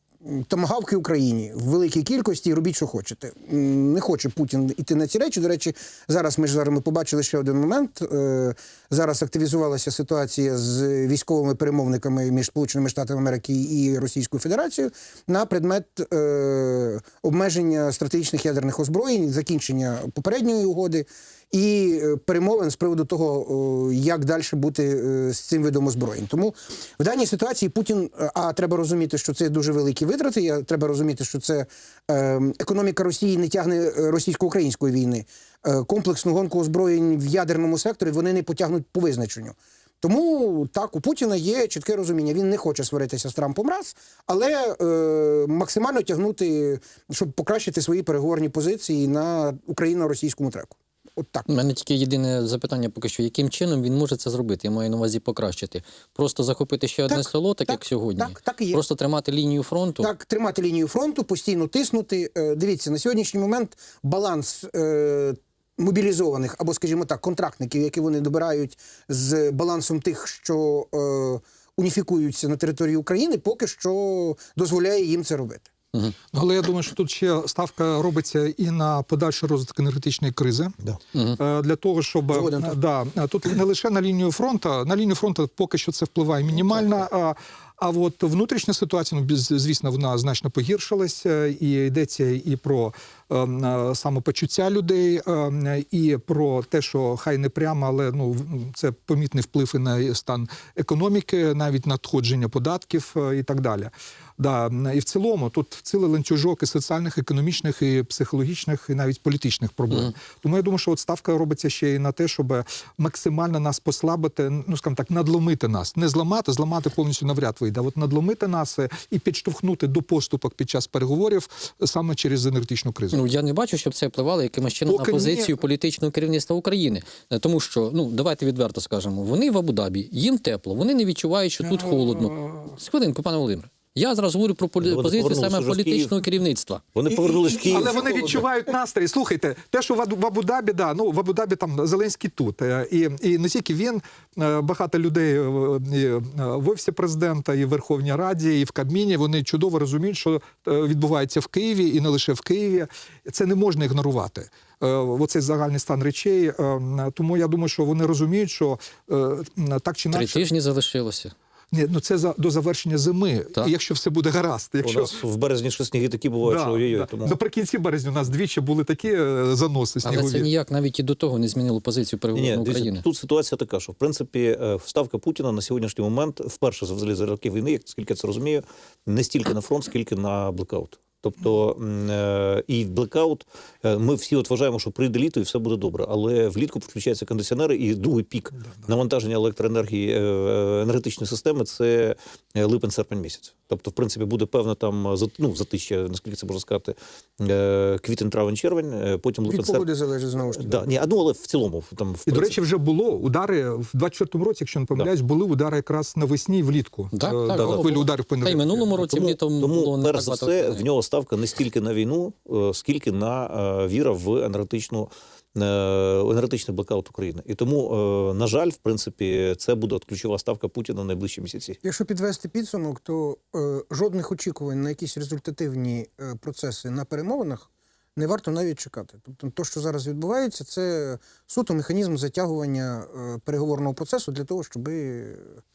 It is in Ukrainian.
Томагавки Україні в великій кількості і робіть, що хочете. Не хоче Путін іти на ці речі. До речі, зараз ми ж зараз ми побачили ще один момент. Е, Зараз активізувалася ситуація з військовими перемовниками між Сполученими Штатами Америки і Російською Федерацією на предмет е, обмеження стратегічних ядерних озброєнь, закінчення попередньої угоди і е, перемовин з приводу того, як далі бути е, з цим видом озброєнь. Тому в даній ситуації Путін, е, а треба розуміти, що це дуже великі витрати. Я треба розуміти, що це е, економіка Росії не тягне е, російсько-української війни. Е, комплексну гонку озброєнь в ядерному секторі вони не потягнуть по визначенню. Тому так, у Путіна є чітке розуміння. Він не хоче сваритися з Трампом раз, але е, максимально тягнути, щоб покращити свої переговорні позиції на україно-російському треку. От так. У мене тільки єдине запитання поки що, яким чином він може це зробити? Я маю на увазі покращити. Просто захопити ще одне Так, село, так, так, як сьогодні. так, так і є. Просто тримати лінію фронту. Так, тримати лінію фронту, постійно тиснути. Е, Дивіться, на сьогоднішній момент баланс е, мобілізованих або, скажімо так, контрактників, які вони добирають з балансом тих, що е, уніфікуються на території України, поки що дозволяє їм це робити. Ну, Але я думаю, що тут ще ставка робиться і на подальший розвиток енергетичної кризи. Да. угу. Для того, щоб Згоден, да, тут не лише на лінію фронту, на лінію фронту поки що це впливає мінімально. А, а от внутрішня ситуація, ну, звісно, вона значно погіршилась, е, і йдеться і про е, самопочуття людей ем, і про те, що хай не прямо, але ну це помітний вплив і на стан економіки, навіть надходження податків е, і так далі. Да, і в цілому тут цілий ланцюжок і соціальних, економічних, і психологічних, і навіть політичних проблем. Тому я думаю, що от ставка робиться ще і на те, щоб максимально нас послабити, ну скажімо так, надломити нас, не зламати, зламати повністю навряд вийде. От надломити нас е, і підштовхнути до поступок під час переговорів е, саме через енергетичну кризу. Ну я не бачу, щоб це впливало якимось чином Поки на ні. позицію політичного керівництва України. Е, Тому що ну давайте відверто скажемо, вони в Абу-Дабі, їм тепло, вони не відчувають, що тут холодно. З хвилинку, пане Володимире. Я зараз говорю про полі- Вони позицію повернулися саме вже політичного керівництва. Вони повернулись в Київ. Але вони відчувають настрій. Слухайте, те, що в Аду- в Абу-Дабі, да, ну в Абу-Дабі там Зеленський тут. Е, І, і не тільки він, е, багато людей е, і, е, в офісі президента, і в Верховній Раді, і в Кабміні. Вони чудово розуміють, що е, відбувається в Києві, і не лише в Києві. Це не можна ігнорувати. Е, Оцей загальний стан речей. Е, Тому я думаю, що вони розуміють, що е, так чи Три інакше. тижні залишилося. Ні, ну це за до завершення зими, Так. якщо все буде гаразд. У Якщо нас в березні ще сніги такі бувають, що ой-ой-ой. Тому... Наприкінці березня у нас двічі були такі заноси заноси Але це ніяк навіть і до того не змінило позицію Ні, переговорної ні, дивіться, України. тут ситуація така, що в принципі е, вставка Путіна на сьогоднішній момент, вперше за взагалі за роки війни, як скільки я це розумію, не стільки на фронт, скільки на блекаут. Тобто е, і в блекаут е, ми всі от вважаємо, що прийде літо і все буде добре. Але влітку включаються кондиціонери, і другий пік навантаження електроенергії е, енергетичної системи це липень-серпень місяць. Тобто, в принципі, буде певна там за- ну, затища, наскільки це можна сказати, е, квітень, травень, червень, е, потім Від липень-серпень. погоди залежить знову ж таки. Да, ні, а, ну, але в цілому там в І, до речі, вже було удари в 24-му році, якщо не помиляюсь, були удари якраз навесні і влітку. Так, Е, так, да, було, хвилі було. по Та й минулому році Тому, літом тому було не перш так за багато все, в нього ставка не стільки на війну, е, скільки на е, віра в енергетичну е, енергетичний блокаут України. І тому, е, на жаль, в принципі, це буде ключова ставка Путіна в найближчі місяці. Якщо підвести підсумок, то е, жодних очікувань на якісь результативні е, процеси на перемовинах не варто навіть чекати. Тобто, то, що зараз відбувається, це суто механізм затягування е, переговорного процесу для того, щоб е,